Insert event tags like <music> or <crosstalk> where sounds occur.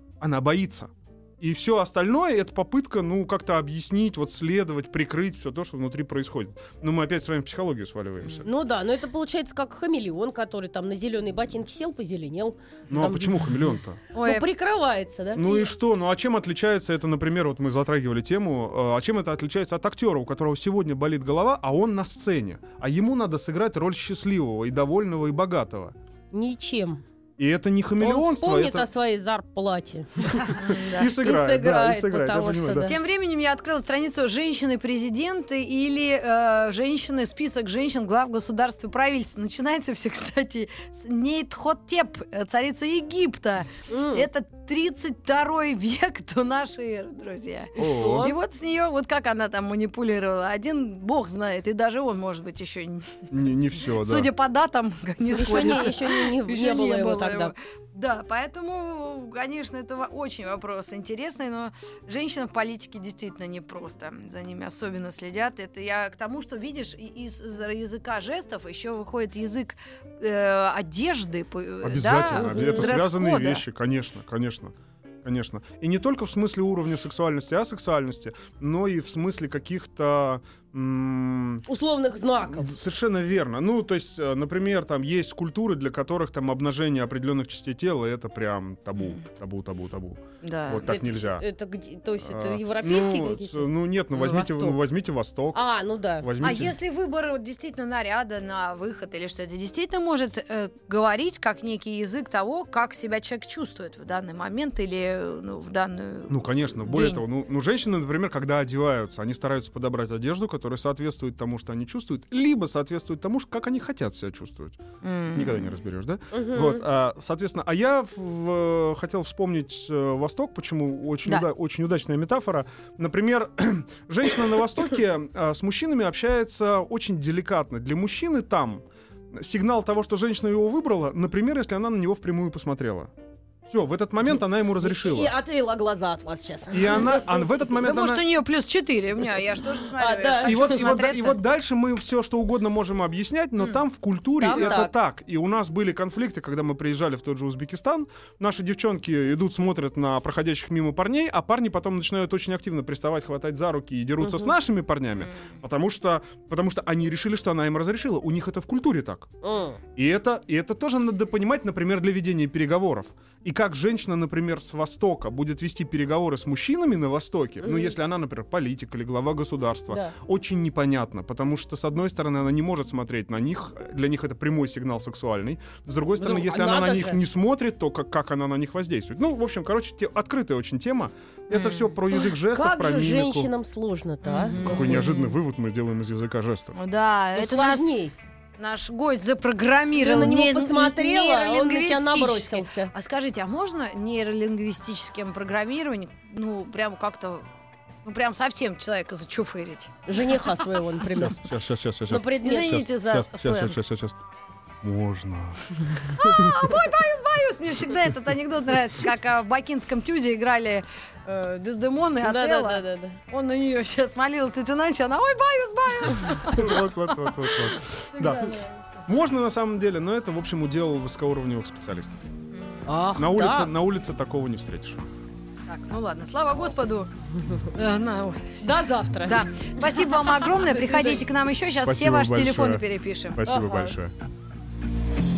Она боится. И все остальное это попытка, ну, как-то объяснить, вот следовать, прикрыть все то, что внутри происходит. Но мы опять с вами в психологию сваливаемся. Ну да, но это получается как хамелеон, который там на зеленые ботинки сел, позеленел. Ну, а там- почему хамелеон-то? Ой, Ну, прикрывается, да? Ну и что? Ну а чем отличается это, например, вот мы затрагивали тему, э, а чем это отличается от актера, у которого сегодня болит голова, а он на сцене, а ему надо сыграть роль счастливого и довольного и богатого. Ничем. И это не Он хамелеонство, вспомнит это о своей зарплате. <laughs> и сыграет, да, сыграет, и сыграет. Тем временем я открыла страницу «Женщины-президенты» или э, «Женщины. Список женщин глав государств и правительств». Начинается все, <laughs> кстати, с Нейтхотеп, э, царица Египта. Это 32 век до нашей эры, друзья. И вот с нее, вот как она там манипулировала, один бог знает, и даже он, может быть, еще, не- не, все, <laughs> да. судя по датам, как не сходится. еще не, было его было тогда. Да, поэтому, конечно, это очень вопрос интересный, но женщинам в политике действительно непросто. За ними особенно следят. Это я к тому, что, видишь, из, из языка жестов еще выходит язык э, одежды. э, Обязательно. да, Это связанные вещи, конечно, конечно. Конечно. И не только в смысле уровня сексуальности, а сексуальности, но и в смысле каких-то Условных знаков. Совершенно верно. Ну, то есть, э, например, там есть культуры, для которых там обнажение определенных частей тела это прям табу, табу, табу, табу. Да. Вот так Это нельзя. Это где? То есть это А, европейские ну, какие-то? Ну нет, ну Ну, возьмите, Восток. ну, возьмите Восток. А, ну да. Возьмите... А если выбор действительно наряда на выход или что, это действительно может э, говорить как некий язык того, как себя человек чувствует в данный момент или э, ну, в данную... Ну, конечно, более день. того, ну, ну, женщины, например, когда одеваются, они стараются подобрать одежду, которая соответствует тому, что они чувствуют, либо соответствует тому, как они хотят себя чувствовать. М. Никогда не разберешь, да? Мгм. Вот, а, соответственно, а я в- в- хотел вспомнить э, Восток, почему очень, Да. уда- очень удачная метафора. Например, <clears throat> женщина на Востоке а, с мужчинами общается очень деликатно. Для мужчины там сигнал того, что женщина его выбрала, например, если она на него впрямую посмотрела. Все, в этот момент она ему разрешила. И отвела глаза от вас сейчас. И она, а в этот Да момент может она... у нее плюс 4 у меня, я же тоже смотрю. А, да. И вот, и, вот, да- и вот дальше мы все что угодно можем объяснять, но М. там в культуре Там это так. так. И у нас были конфликты, когда мы приезжали в тот же Узбекистан. Наши девчонки идут, смотрят на проходящих мимо парней, а парни потом начинают очень активно приставать, хватать за руки и дерутся с Мгм. нашими парнями, М. потому что, потому что они решили, что она им разрешила. У них это в культуре так. М. И это, и это тоже надо понимать, например, для ведения переговоров. И как женщина, например, с Востока будет вести переговоры с мужчинами на Востоке, ну, Мгм. если она, например, политик или глава государства, Да. очень непонятно, потому что, с одной стороны, она не может смотреть на них, для них это прямой сигнал сексуальный, с другой стороны, Ну, если она на надо них же. не смотрит, то как, как она на них воздействует. Ну, в общем, короче, те- открытая очень тема. Это М. все про язык жестов, Как про же мимику. женщинам сложно-то, а? Мгм. Какой неожиданный вывод мы сделаем из языка жестов. Да, Ну, это нас, сложней. Наш гость Ты запрограммировал. на него не- посмотрела, а он на тебя набросился. А скажите, а можно нейролингвистическим программированием, ну, прям как-то, ну, прям совсем человека зачуфырить? Жениха <laughs> своего, например. Сейчас, сейчас, сейчас, сейчас. На предмет. Извините за сейчас, сейчас, сленг. сейчас, сейчас. Можно. Боюсь, мне всегда этот анекдот нравится, как а, в Бакинском тюзе играли э, Дездемон и Отелло. Да-да-да. Он на нее сейчас молился, ты ночь, она, ой, боюсь, боюсь. Вот, вот, вот, вот, вот. Да. Можно на самом деле, но это, в общем, удел высокоуровневых специалистов. Ах, На улице, да. на улице такого не встретишь. Так, ну ладно, слава Господу. Э. До завтра. Да, спасибо вам огромное, приходите к нам еще, сейчас все Спасибо ваши большое. телефоны перепишем. Спасибо Ага. большое.